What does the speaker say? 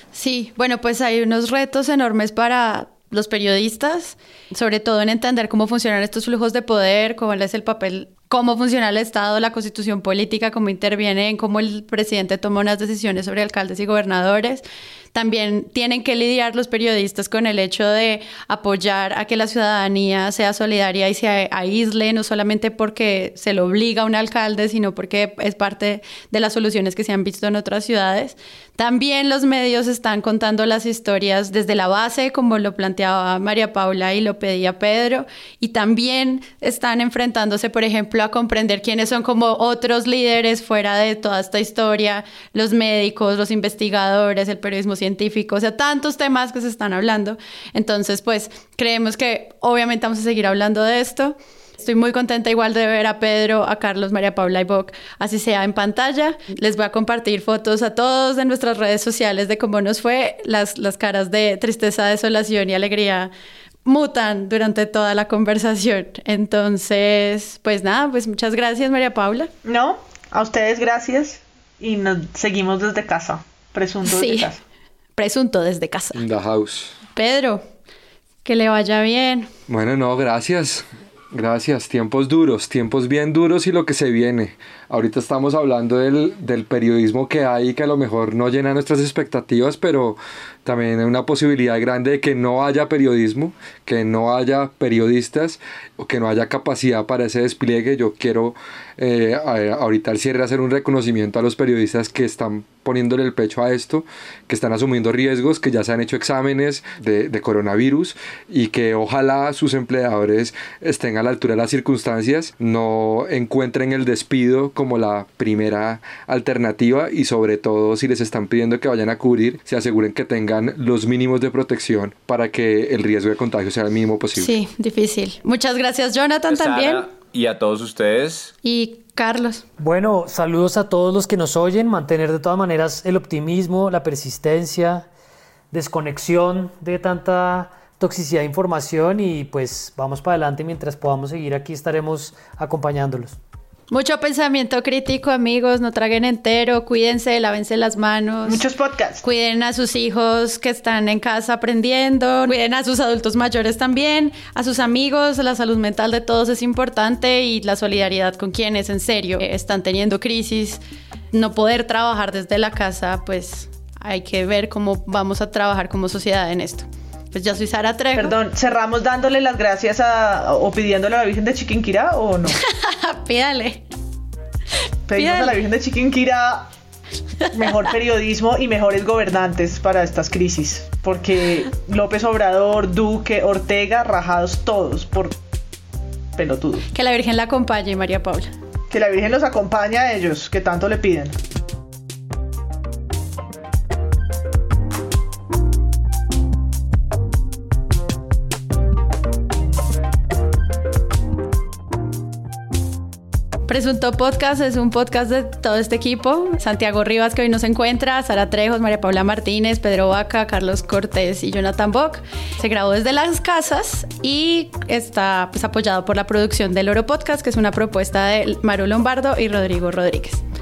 Sí bueno pues hay unos retos enormes para los periodistas, sobre todo en entender cómo funcionan estos flujos de poder, cuál es el papel cómo funciona el Estado, la constitución política, cómo interviene en cómo el presidente toma unas decisiones sobre alcaldes y gobernadores. También tienen que lidiar los periodistas con el hecho de apoyar a que la ciudadanía sea solidaria y se aísle, no solamente porque se lo obliga a un alcalde, sino porque es parte de las soluciones que se han visto en otras ciudades. También los medios están contando las historias desde la base, como lo planteaba María Paula y lo pedía Pedro, y también están enfrentándose, por ejemplo, a comprender quiénes son como otros líderes fuera de toda esta historia, los médicos, los investigadores, el periodismo científico, o sea, tantos temas que se están hablando. Entonces, pues creemos que obviamente vamos a seguir hablando de esto Estoy muy contenta igual de ver a Pedro, a Carlos, María Paula y Boc, así sea en pantalla. Les voy a compartir fotos a todos en nuestras redes sociales de cómo nos fue. Las, las caras de tristeza, desolación y alegría mutan durante toda la conversación. Entonces, pues nada, pues muchas gracias María Paula. No, a ustedes gracias y nos seguimos desde casa, presunto desde casa. Presunto desde casa. In the house. Pedro, que le vaya bien. Bueno, no, gracias. Gracias, tiempos duros, tiempos bien duros y lo que se viene. Ahorita estamos hablando del, del periodismo que hay que a lo mejor no llena nuestras expectativas, pero también hay una posibilidad grande de que no haya periodismo, que no haya periodistas o que no haya capacidad para ese despliegue. Yo quiero eh, ahorita al cierre hacer un reconocimiento a los periodistas que están poniéndole el pecho a esto, que están asumiendo riesgos, que ya se han hecho exámenes de, de coronavirus y que ojalá sus empleadores estén a la altura de las circunstancias, no encuentren el despido como la primera alternativa y sobre todo si les están pidiendo que vayan a cubrir, se aseguren que tengan los mínimos de protección para que el riesgo de contagio sea el mínimo posible. Sí, difícil. Muchas gracias Jonathan también. Y a todos ustedes. Y Carlos. Bueno, saludos a todos los que nos oyen, mantener de todas maneras el optimismo, la persistencia, desconexión de tanta toxicidad de información y pues vamos para adelante mientras podamos seguir aquí estaremos acompañándolos. Mucho pensamiento crítico, amigos. No traguen entero. Cuídense, lávense las manos. Muchos podcasts. Cuiden a sus hijos que están en casa aprendiendo. Cuiden a sus adultos mayores también. A sus amigos. La salud mental de todos es importante y la solidaridad con quienes en serio están teniendo crisis. No poder trabajar desde la casa, pues hay que ver cómo vamos a trabajar como sociedad en esto. Pues yo soy Sara Trejo. Perdón, cerramos dándole las gracias a, o pidiéndole a la Virgen de Chiquinquirá o no. Pídale. Pedimos a la Virgen de Chiquinquirá mejor periodismo y mejores gobernantes para estas crisis. Porque López Obrador, Duque, Ortega, rajados todos por pelotudos. Que la Virgen la acompañe, María Paula. Que la Virgen los acompañe a ellos, que tanto le piden. Presunto Podcast es un podcast de todo este equipo. Santiago Rivas, que hoy nos encuentra, Sara Trejos, María Paula Martínez, Pedro Vaca, Carlos Cortés y Jonathan Bock. Se grabó desde las casas y está pues, apoyado por la producción del Oro Podcast, que es una propuesta de Maru Lombardo y Rodrigo Rodríguez.